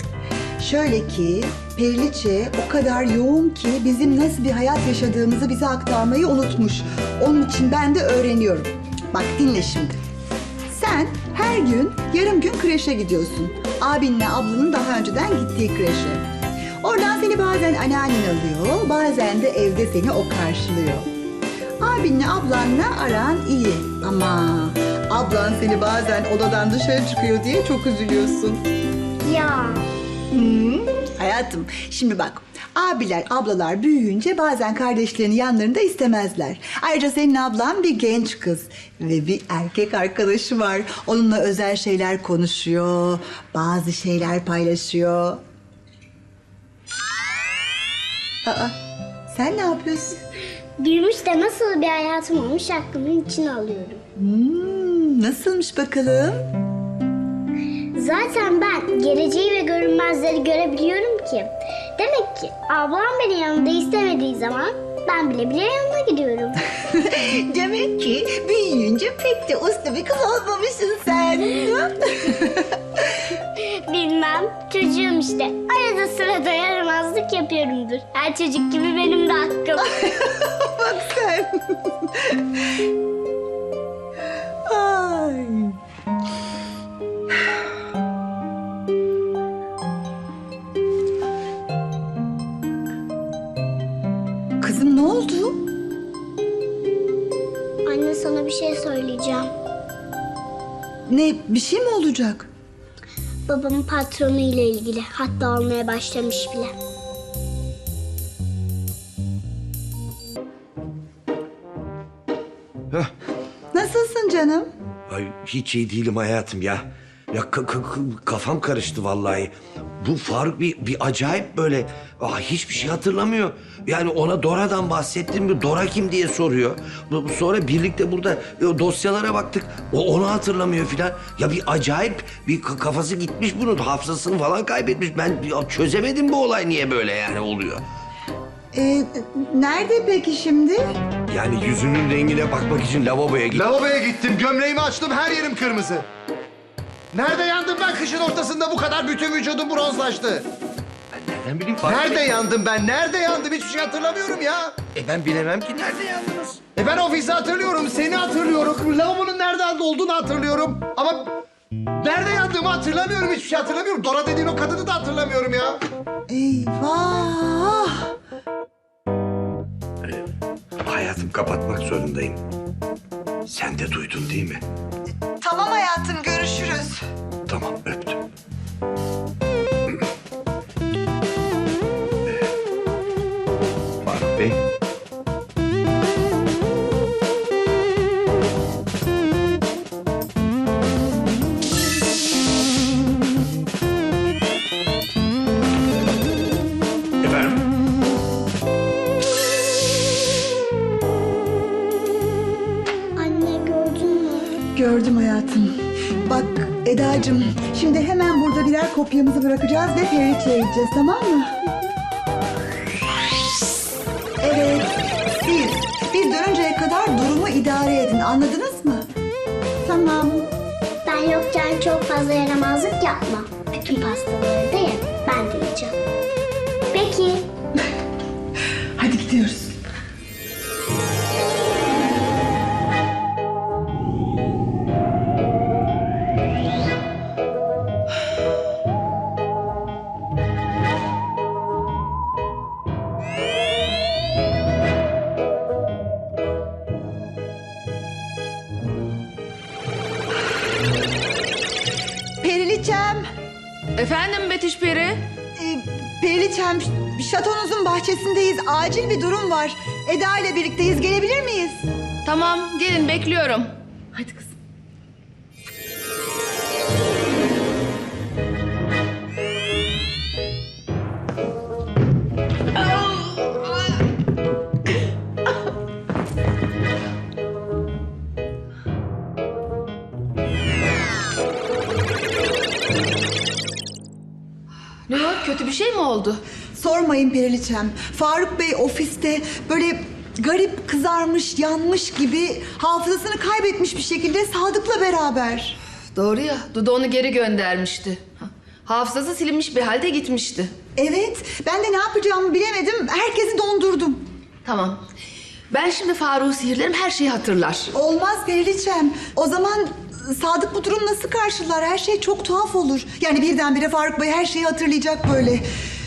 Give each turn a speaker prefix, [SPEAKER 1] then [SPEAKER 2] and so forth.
[SPEAKER 1] Şöyle ki Periliçe o kadar yoğun ki bizim nasıl bir hayat yaşadığımızı bize aktarmayı unutmuş. Onun için ben de öğreniyorum. Bak dinle şimdi. Sen her gün yarım gün kreşe gidiyorsun. Abinle ablanın daha önceden gittiği kreşe. Oradan seni bazen anneannen alıyor, bazen de evde seni o karşılıyor. Abinle ablanla aran iyi ama ablan seni bazen odadan dışarı çıkıyor diye çok üzülüyorsun.
[SPEAKER 2] Ya,
[SPEAKER 1] Hmm, hayatım şimdi bak abiler ablalar büyüyünce bazen kardeşlerini yanlarında istemezler. Ayrıca senin ablan bir genç kız ve bir erkek arkadaşı var. Onunla özel şeyler konuşuyor, bazı şeyler paylaşıyor. Aa, sen ne yapıyorsun?
[SPEAKER 2] Büyümüş de nasıl bir hayatım olmuş aklımın içine alıyorum.
[SPEAKER 1] Hmm, nasılmış bakalım?
[SPEAKER 2] Zaten ben geleceği ve görünmezleri görebiliyorum ki. Demek ki ablam beni yanında istemediği zaman ben bile bile yanına gidiyorum.
[SPEAKER 1] Demek ki büyüyünce pek de uslu bir kız olmamışsın sen.
[SPEAKER 2] Bilmem çocuğum işte. Arada sırada yaramazlık yapıyorumdur. Her çocuk gibi benim de hakkım.
[SPEAKER 1] Bak sen. Ay. Kızım ne oldu?
[SPEAKER 2] Anne sana bir şey söyleyeceğim.
[SPEAKER 1] Ne bir şey mi olacak?
[SPEAKER 2] Babamın patronu ile ilgili. Hatta olmaya başlamış bile.
[SPEAKER 1] Nasılsın canım?
[SPEAKER 3] Ay hiç iyi değilim hayatım ya. Ya ka- ka- ka- kafam karıştı vallahi. Bu Faruk bir, bir acayip böyle ah, hiçbir şey hatırlamıyor. Yani ona Dora'dan bahsettim mi Dora kim diye soruyor. Bu- Sonra birlikte burada e, dosyalara baktık. O onu hatırlamıyor filan. Ya bir acayip bir ka- kafası gitmiş bunun hafızasını falan kaybetmiş. Ben ya çözemedim bu olay niye böyle yani oluyor.
[SPEAKER 1] Ee, nerede peki şimdi?
[SPEAKER 3] Yani yüzünün rengine bakmak için lavaboya gittim.
[SPEAKER 4] Lavaboya gittim, gömleğimi açtım, her yerim kırmızı. Nerede yandım ben kışın ortasında bu kadar bütün vücudum bronzlaştı?
[SPEAKER 3] Nereden bileyim Faruk
[SPEAKER 4] Nerede
[SPEAKER 3] Bey?
[SPEAKER 4] yandım ben? Nerede yandım? Hiçbir şey hatırlamıyorum ya.
[SPEAKER 3] E ben bilemem ki nerede yandınız.
[SPEAKER 4] E ben ofisi hatırlıyorum, seni hatırlıyorum, lavabonun nerede olduğunu hatırlıyorum. Ama nerede yandığımı hatırlamıyorum, hiçbir şey hatırlamıyorum. Dora dediğin o kadını da hatırlamıyorum ya.
[SPEAKER 1] Eyvah!
[SPEAKER 3] Hayatım kapatmak zorundayım. Sen de duydun değil mi?
[SPEAKER 1] Tamam hayatım görüşürüz.
[SPEAKER 3] Tamam öptüm.
[SPEAKER 1] Gördüm hayatım. Bak Eda'cığım şimdi hemen burada birer kopyamızı bırakacağız ve Periliçe'ye gideceğiz tamam mı? Evet siz. Biz dönünceye kadar durumu idare edin anladınız mı? Tamam.
[SPEAKER 2] Ben yokken çok fazla yaramazlık yapma. Bütün pastaları da ye. Ben de yiyeceğim. Peki.
[SPEAKER 5] Efendim Betiş Peri?
[SPEAKER 1] Ee, Periliçem, ş- şatonuzun bahçesindeyiz. Acil bir durum var. Eda ile birlikteyiz. Gelebilir miyiz?
[SPEAKER 5] Tamam gelin bekliyorum.
[SPEAKER 1] Hadi kızım.
[SPEAKER 5] Kötü bir şey mi oldu?
[SPEAKER 1] Sormayın Periliçem. Faruk Bey ofiste böyle garip kızarmış, yanmış gibi hafızasını kaybetmiş bir şekilde Sadık'la beraber.
[SPEAKER 5] Doğru ya Dudu onu geri göndermişti. Ha, Hafızası silinmiş bir halde gitmişti.
[SPEAKER 1] Evet, ben de ne yapacağımı bilemedim. Herkesi dondurdum.
[SPEAKER 5] Tamam. Ben şimdi Faruk'u sihirlerim her şeyi hatırlar.
[SPEAKER 1] Olmaz Periliçem. O zaman Sadık bu durum nasıl karşılar? Her şey çok tuhaf olur. Yani birdenbire Faruk Bey her şeyi hatırlayacak böyle.